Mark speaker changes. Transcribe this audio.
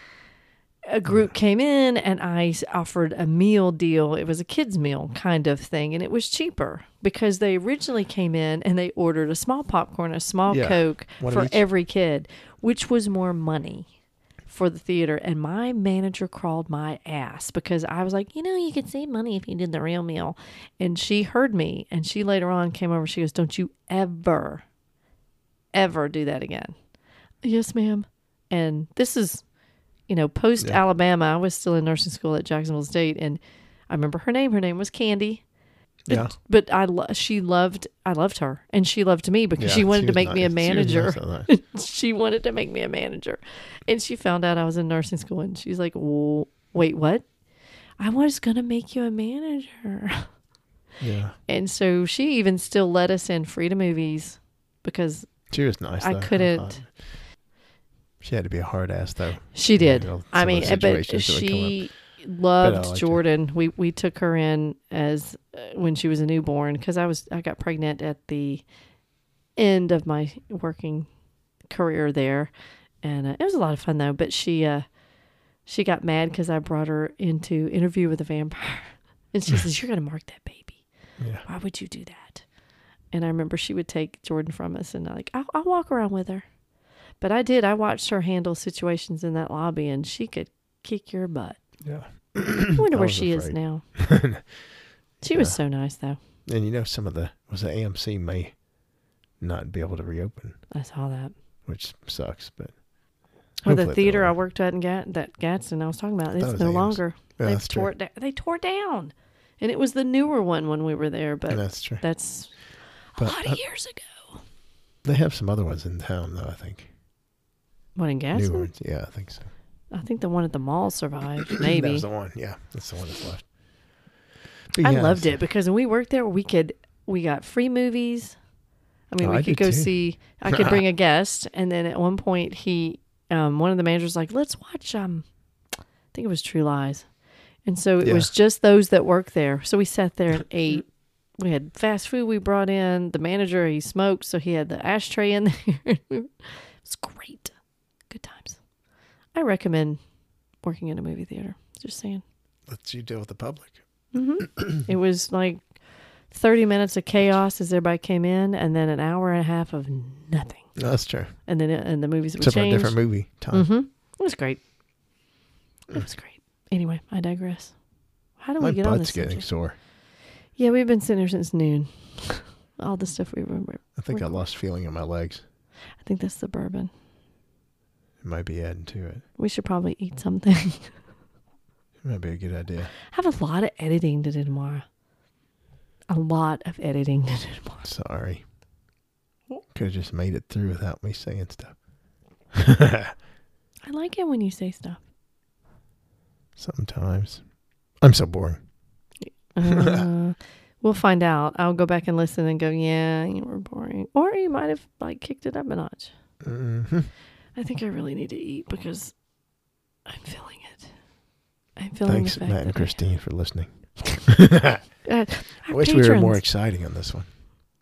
Speaker 1: a group came in and I s- offered a meal deal. It was a kids' meal kind of thing, and it was cheaper because they originally came in and they ordered a small popcorn, a small
Speaker 2: Yeah.
Speaker 1: Coke
Speaker 2: One of
Speaker 1: for
Speaker 2: each.
Speaker 1: every kid, which was more money for the theater. And my manager crawled my ass because I was like, you know, you could save money if you did the real meal. And she heard me and she later on came over. She goes, don't you ever, ever do that again. Yes, ma'am. And this is, you know, post Alabama. I was still in nursing school at Jacksonville State, and I remember her name. Her name was Candy.
Speaker 2: Yeah.
Speaker 1: But I, lo- she loved, I loved her, and she loved me because
Speaker 2: Yeah,
Speaker 1: she wanted to
Speaker 2: was
Speaker 1: make me a
Speaker 2: nice. She
Speaker 1: manager.
Speaker 2: was nice on that.
Speaker 1: she wanted to make me a manager, and she found out I was in nursing school, and she's like, "Wh- "Wait, what? I was gonna make you a manager."
Speaker 2: yeah.
Speaker 1: And so she even still let us in free to movies because
Speaker 2: She was nice.
Speaker 1: I
Speaker 2: though.
Speaker 1: couldn't.
Speaker 2: thought. She had to be a hard ass though.
Speaker 1: She did.
Speaker 2: know, some
Speaker 1: I
Speaker 2: of the
Speaker 1: mean, uh, but
Speaker 2: situations that would come
Speaker 1: she
Speaker 2: But uh, I
Speaker 1: loved
Speaker 2: liked her.
Speaker 1: Jordan. We we took her in as uh, when she was a newborn because I was I got pregnant at the end of my working career there, and uh, it was a lot of fun though. But she uh, she got mad because I brought her into Interview with a Vampire, and she says, "You're gonna mark that baby.
Speaker 2: Yeah.
Speaker 1: Why would you do that?" And I remember she would take Jordan from us, and like I'll, I'll walk around with her. But I did. I watched her handle situations in that lobby, and she could kick your butt.
Speaker 2: Yeah.
Speaker 1: I wonder where
Speaker 2: was
Speaker 1: she is
Speaker 2: afraid.
Speaker 1: now. she was so nice, though.
Speaker 2: And you know some of the was the AMC may not be able to reopen,
Speaker 1: I saw that.
Speaker 2: which sucks, but
Speaker 1: Or
Speaker 2: hopefully
Speaker 1: the
Speaker 2: they'll-
Speaker 1: theater I worked at in Gat- that Gadsden I was talking about.
Speaker 2: was
Speaker 1: It's no
Speaker 2: Ames.
Speaker 1: longer.
Speaker 2: Yeah,
Speaker 1: they
Speaker 2: that's true.
Speaker 1: tore it down. They tore it down, and it was the newer one when we were there. But
Speaker 2: That's true.
Speaker 1: that's a
Speaker 2: But, uh,
Speaker 1: lot of years ago.
Speaker 2: They have some other ones in town though, I think.
Speaker 1: What in
Speaker 2: New
Speaker 1: Gadsden?
Speaker 2: ones. Yeah, I think so.
Speaker 1: I think the one at the mall survived.
Speaker 2: That
Speaker 1: Maybe
Speaker 2: was the one. Yeah. That's the one that's left. But
Speaker 1: I
Speaker 2: yeah,
Speaker 1: loved
Speaker 2: so-
Speaker 1: it because when we worked there, we could we got free movies. I mean,
Speaker 2: Oh,
Speaker 1: we
Speaker 2: I
Speaker 1: could
Speaker 2: did
Speaker 1: go
Speaker 2: too.
Speaker 1: see. I could bring a guest, and then at one point, he, um, one of the managers, was like, let's watch. Um, I think it was True Lies, and so it
Speaker 2: Yeah.
Speaker 1: was just those that work there. So we sat there and ate. We had fast food. We brought in the manager. He smoked, so he had the ashtray in there. it was great. Good times. I recommend working in a movie theater. Just saying.
Speaker 2: Let's you deal with the public.
Speaker 1: It was like 30 minutes of chaos as everybody came in, and then an hour and a half of nothing.
Speaker 2: No, that's true.
Speaker 1: And then and the movies that we
Speaker 2: Except for a
Speaker 1: changed. Mm-hmm.
Speaker 2: different movie time.
Speaker 1: It was great. It was great. Anyway, I digress. How do
Speaker 2: My
Speaker 1: we get on
Speaker 2: butt's
Speaker 1: this?
Speaker 2: getting
Speaker 1: subject?
Speaker 2: sore.
Speaker 1: Yeah, we've been sitting here since noon. All the stuff we remember.
Speaker 2: I think I lost feeling in my legs.
Speaker 1: I think that's the bourbon.
Speaker 2: It might be adding to it.
Speaker 1: We should probably eat something. I
Speaker 2: It might be a good idea.
Speaker 1: have a lot of editing to do tomorrow. A lot of editing to do tomorrow.
Speaker 2: Sorry. Could have just made it through without me saying stuff.
Speaker 1: I like it when you say stuff.
Speaker 2: Sometimes. I'm so boring.
Speaker 1: Uh, we'll find out. I'll go back and listen and go, yeah, you were boring. Or you might have like kicked it up a notch.
Speaker 2: hmm
Speaker 1: I think I really need to eat because I'm feeling it. I'm feeling
Speaker 2: Thanks,
Speaker 1: the fact
Speaker 2: Matt and
Speaker 1: that
Speaker 2: Christine, for listening.
Speaker 1: I, uh,
Speaker 2: I
Speaker 1: our
Speaker 2: wish we were more
Speaker 1: patrons.
Speaker 2: exciting on this one.